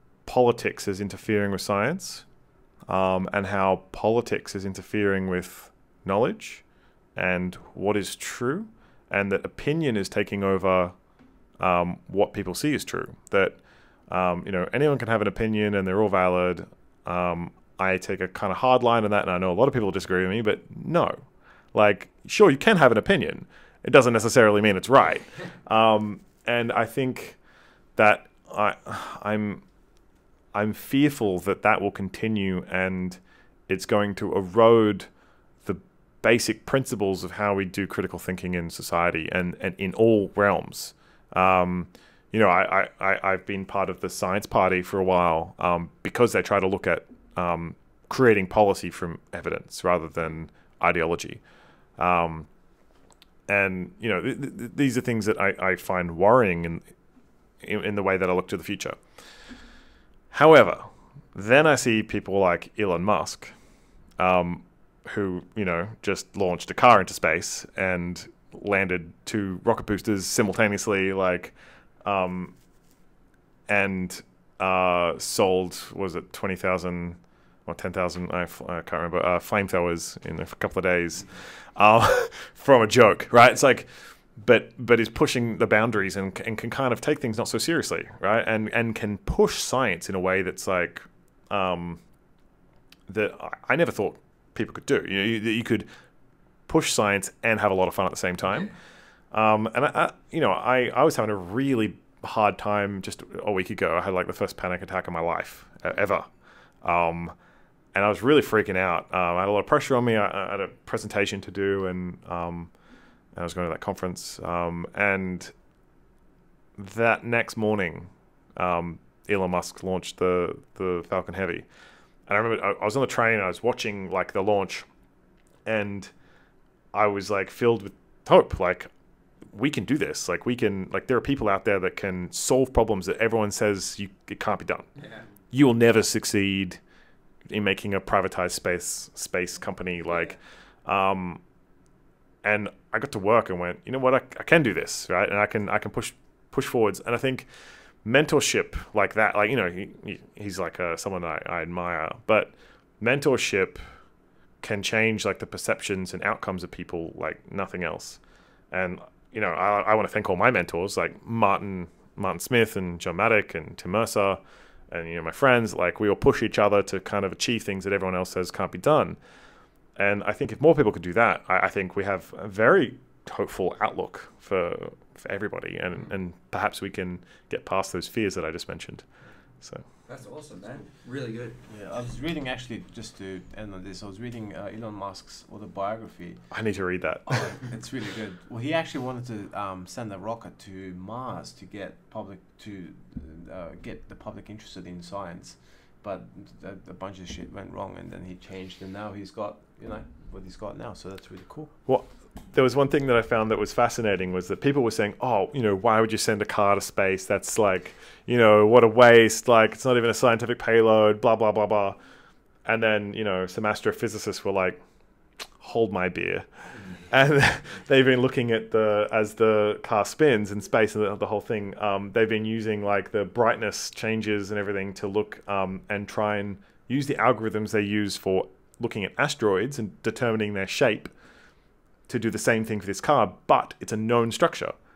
politics is interfering with science, um, and how politics is interfering with knowledge and what is true, and that opinion is taking over um, what people see as true. That um, you know, anyone can have an opinion, and they're all valid. Um, I take a kind of hard line on that, and I know a lot of people disagree with me, but no, like, sure, you can have an opinion. It doesn't necessarily mean it's right. Um, and I think that I, I'm, I'm fearful that that will continue, and it's going to erode the basic principles of how we do critical thinking in society and, and in all realms. Um, you know, I, I, I've been part of the science party for a while um, because they try to look at um, creating policy from evidence rather than ideology. Um, and, you know, th- th- these are things that I, I find worrying in, in, in the way that I look to the future. However, then I see people like Elon Musk, um, who, you know, just launched a car into space and landed two rocket boosters simultaneously, like, um, and uh, sold was it twenty thousand or ten thousand? I can't remember. Uh, flamethrowers in a couple of days uh, from a joke, right? It's like, but but is pushing the boundaries and and can kind of take things not so seriously, right? And and can push science in a way that's like, um, that I, I never thought people could do. You know, you, you could push science and have a lot of fun at the same time. Um, and I, I, you know, I, I was having a really hard time just a week ago. I had like the first panic attack of my life ever. Um, and I was really freaking out. Um, I had a lot of pressure on me. I, I had a presentation to do, and um, I was going to that conference. Um, and that next morning, um, Elon Musk launched the the Falcon Heavy. And I remember I, I was on the train. I was watching like the launch, and I was like filled with hope. Like we can do this. Like we can. Like there are people out there that can solve problems that everyone says you it can't be done. Yeah. You will never succeed in making a privatized space space company. Like, um, and I got to work and went, you know what, I, I can do this, right? And I can I can push push forwards. And I think mentorship like that, like you know, he, he, he's like uh, someone I, I admire, but mentorship can change like the perceptions and outcomes of people like nothing else. And you know, I, I want to thank all my mentors like Martin Martin Smith and John Mattick and Tim Mercer and you know my friends. Like we all push each other to kind of achieve things that everyone else says can't be done. And I think if more people could do that, I, I think we have a very hopeful outlook for for everybody, and and perhaps we can get past those fears that I just mentioned. So That's awesome, man. Really good. Yeah, I was reading actually just to end on this. I was reading uh, Elon Musk's autobiography. I need to read that. Oh, it's really good. Well, he actually wanted to um, send a rocket to Mars to get public to uh, get the public interested in science, but a, a bunch of shit went wrong, and then he changed, and now he's got you know what he's got now. So that's really cool. Well, there was one thing that I found that was fascinating was that people were saying, "Oh, you know, why would you send a car to space? That's like, you know, what a waste! Like, it's not even a scientific payload. Blah blah blah blah." And then, you know, some astrophysicists were like, "Hold my beer," and they've been looking at the as the car spins in space and the, the whole thing. Um, they've been using like the brightness changes and everything to look um, and try and use the algorithms they use for looking at asteroids and determining their shape to do the same thing for this car, but it's a known structure.